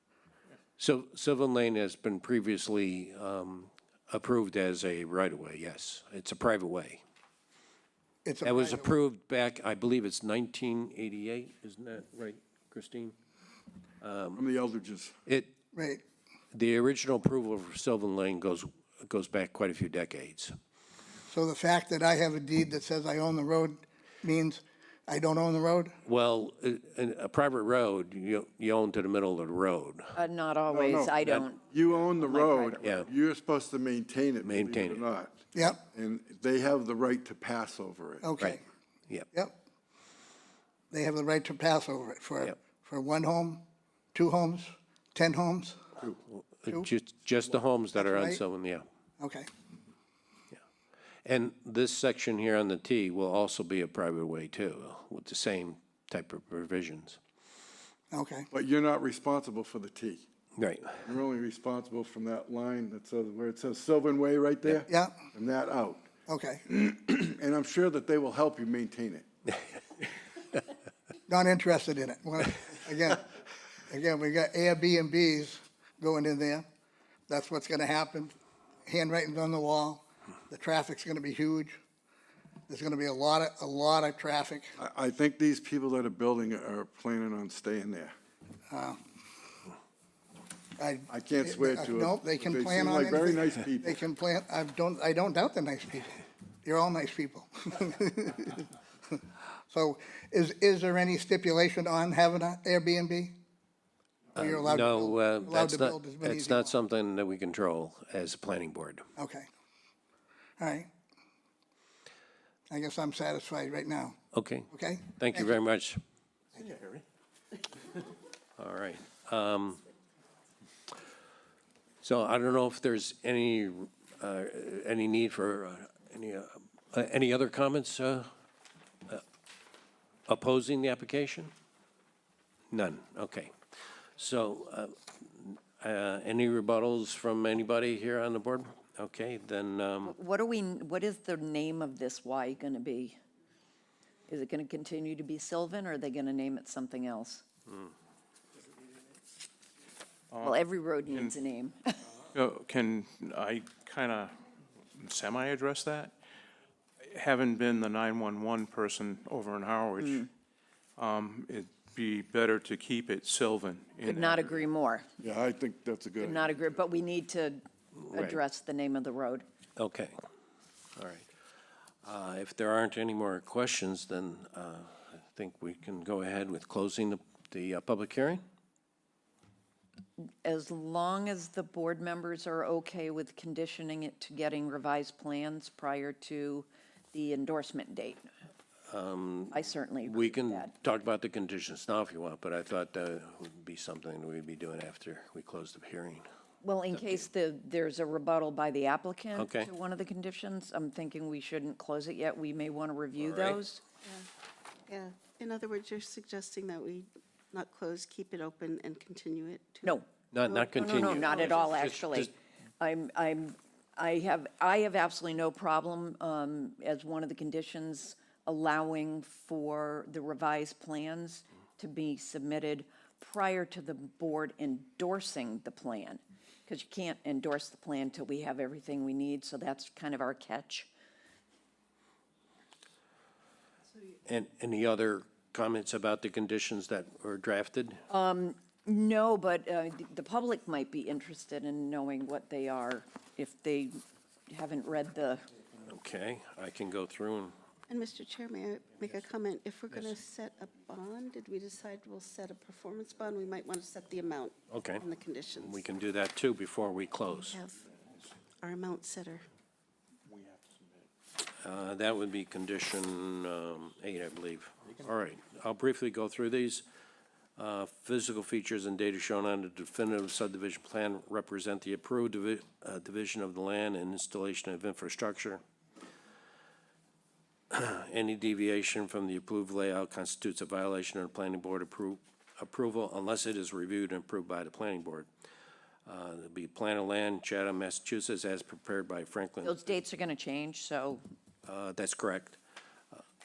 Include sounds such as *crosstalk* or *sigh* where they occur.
So Sylvan Lane has been previously um, approved as a right-of-way, yes. It's a private way. It's a That was private- approved back, I believe it's 1988, isn't that right, Christine? From the Eldridges. It, Right, the original approval for Sylvan Lane goes, goes back quite a few decades. so the fact that I have a deed that says I own the road means I don't own the road? Well, a, a private road, you, you own to the middle of the road. Uh, Not always, no, I don't. You own the Like right road. of Yeah. You're supposed to maintain it, believe Maintain it or it. not. Yep, And they have the right to pass over it. okay, Yep. yep. They have the right to pass over it for, Yep. for one home, two homes, 10 homes, Just, just the homes that are on right. Sylvan, yeah. okay. And this section here on the T will also be a private way too, with the same type of provisions. Okay, But you're not responsible for the T. Right. You're only responsible from that line that says, where it says Sylvan Way right there. Yeah. And that out. okay. And I'm sure that they will help you maintain it. Not interested in it. Well, *laughs* Again, again, we got Airbnbs going in there. That's what's gonna happen. Handwriting's on the wall. The traffic's gonna be huge. There's gonna be a lot of, a lot of traffic. I, I think these people that are building are planning on staying there. I can't swear to it. Nope, they can but plan on They seem like very anything. nice people. They can plan, I don't, I don't doubt they're nice people. You're all nice people. *laughs* So is, is there any stipulation on having an Airbnb? Or You're allowed to No, build- uh, allowed that's to not, build as many as that's you not want. something that we control as a planning board. Okay. All right. I guess I'm satisfied right now, Okay. okay? Thank you very much. *laughs* All right. um, So I don't know if there's any, uh, any need for uh, any, uh, uh, any other comments uh, uh, opposing the application? None, okay. So uh, uh, any rebuttals from anybody here on the board? Okay, then, um, What are we, what is the name of this Y going to be? Is it going to continue to be Sylvan, or are they going to name it something else? Well, every road needs a name. Oh, Can I kind of semi-address that? Having been the 911 person over in Harwich, um, it'd be better to keep it Sylvan. in Could *laughs* there. not agree more, Yeah, I think that's a good. could not agree, but we need to address the name of the road. okay, all right. Uh, If there aren't any more questions, then uh, I think we can go ahead with closing the, the uh, public hearing? As long as the board members are okay with conditioning it to getting revised plans prior to the endorsement date. I certainly agree We with can that. talk about the conditions now if you want, but I thought that would be something that we'd be doing after we close the hearing. Well, in case the, there's a rebuttal by the applicant Okay. to one of the conditions, I'm thinking we shouldn't close it yet. We may want to review All right. those. Yeah, in other words, you're suggesting that we not close, keep it open and continue it to? No. Not, not No, continue. No, no, not at all, Just- actually. just- I'm, I'm, I have, I have absolutely no problem um, as one of the conditions allowing for the revised plans to be submitted prior to the board endorsing the plan. Because you can't endorse the plan till we have everything we need, so that's kind of our catch. And any other comments about the conditions that were drafted? Oh. No, but uh, th- the public might be interested in knowing what they are if they haven't read the, Okay, I can go through and, And Mr. Chair, may I make a comment? If we're going to set a bond, did we decide we'll set a performance bond? We might want to set the amount. Okay. And the conditions. we can do that too before we close. Have our amount setter. Uh, That would be condition um, eight, I believe. All right, I'll briefly go through these. Uh, Physical features and data shown on the definitive subdivision plan represent the approved divi- uh, division of the land and installation of infrastructure. *clears throat* Any deviation from the approved layout constitutes a violation of the planning board appro- approval unless it is reviewed and approved by the planning board. Uh, It'll be plan of land, Chatham, Massachusetts, as prepared by Franklin. those dates are going to change, so Uh, That's Uh, correct.